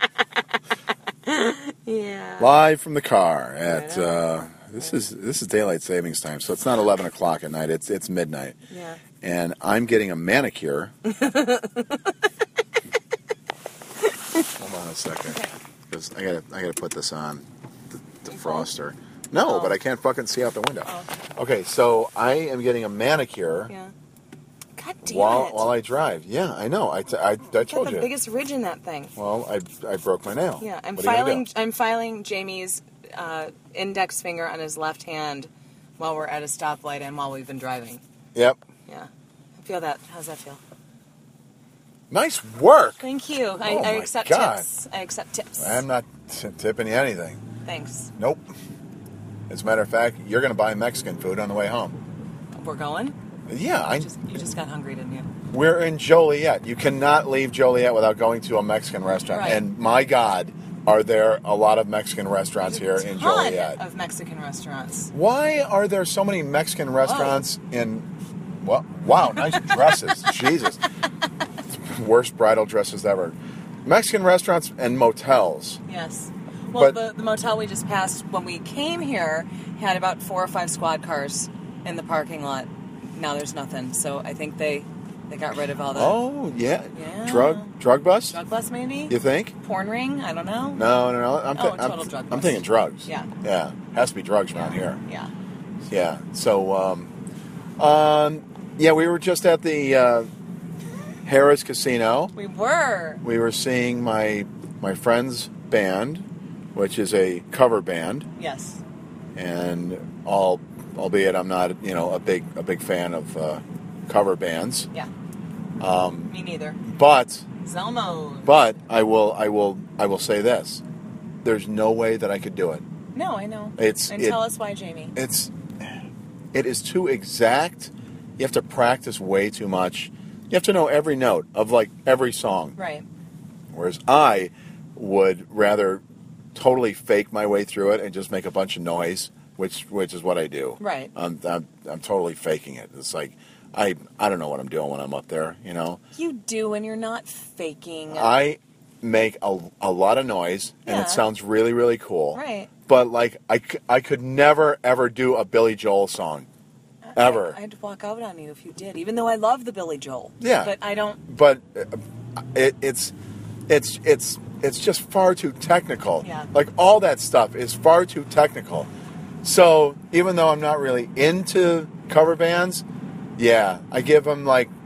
Yeah. live from the car. At uh, this is this is daylight savings time, so it's not eleven o'clock at night. It's it's midnight, Yeah. and I'm getting a manicure. Hold on a second, 'cause I gotta I gotta put this on the, the froster. No, Oh. but I can't fucking see out the window. Oh. Okay, so I am getting a manicure Yeah. God damn while it. while I drive. Yeah, I know. I, t- I, I Got told the you. biggest ridge in that thing. Well, I, I broke my nail. Yeah, I'm What are you gonna filing. do? I'm filing Jamie's uh, index finger on his left hand while we're at a stoplight and while we've been driving. Yep. Yeah, I feel that. How's that feel? Nice work. Thank you. I, Oh I my accept God. tips. I accept tips. I'm not t- tipping you anything. Thanks. Nope. As a matter of fact, you're going to buy Mexican food on the way home. We're going. Yeah, I, Just, you just got hungry, didn't you? we're in Joliet. You cannot leave Joliet without going to a Mexican restaurant. Right. And my God, are there a lot of Mexican restaurants here There's a in ton Joliet? of Mexican restaurants. Why are there so many Oh. Mexican restaurants in? Well, wow, nice dresses. Jesus, worst bridal dresses ever. Mexican restaurants and motels. Yes. Well, But- the, the motel we just passed when we came here had about four or five squad cars in the parking lot. Now there's nothing, so I think they they got rid of all that. Oh yeah, Yeah. drug drug bust. Drug bust, maybe? You think? Porn ring? I don't know. No, no, no. I'm, thi- Oh, total I'm, drug I'm bust. thinking drugs. Yeah. yeah. Has to be drugs around here. Yeah. Yeah. So, um, um, yeah, we were just at the uh, Harris Casino. We were. we were seeing my my friend's band, which is a cover band, Yes. and all albeit I'm not you know a big a big fan of uh, cover bands, Yeah. Um, Me neither. but Zelmo. but I will I will I will say this: there's no way that I could do it. no, I know. It's- and it- tell us why, Jamie. It's it is too exact. You have to practice way too much. You have to know every note of like every song. Right. Whereas I would rather totally fake my way through it and just make a bunch of noise, which which is what I do. Right. I'm I'm, I'm totally faking it. It's like I I don't know what I'm doing when I'm up there. You know, You do, and you're not faking. I make a, a lot of noise and Yeah. it sounds really really cool. Right. But like I, c- I could never ever do a Billy Joel song, ever. I, would walk out on you if you did, even though I love the Billy Joel. Yeah. But I don't. but uh, it, it's it's it's it's just far too technical. Yeah. Like all that stuff is far too technical. So even though I'm not really into cover bands, yeah, I give them like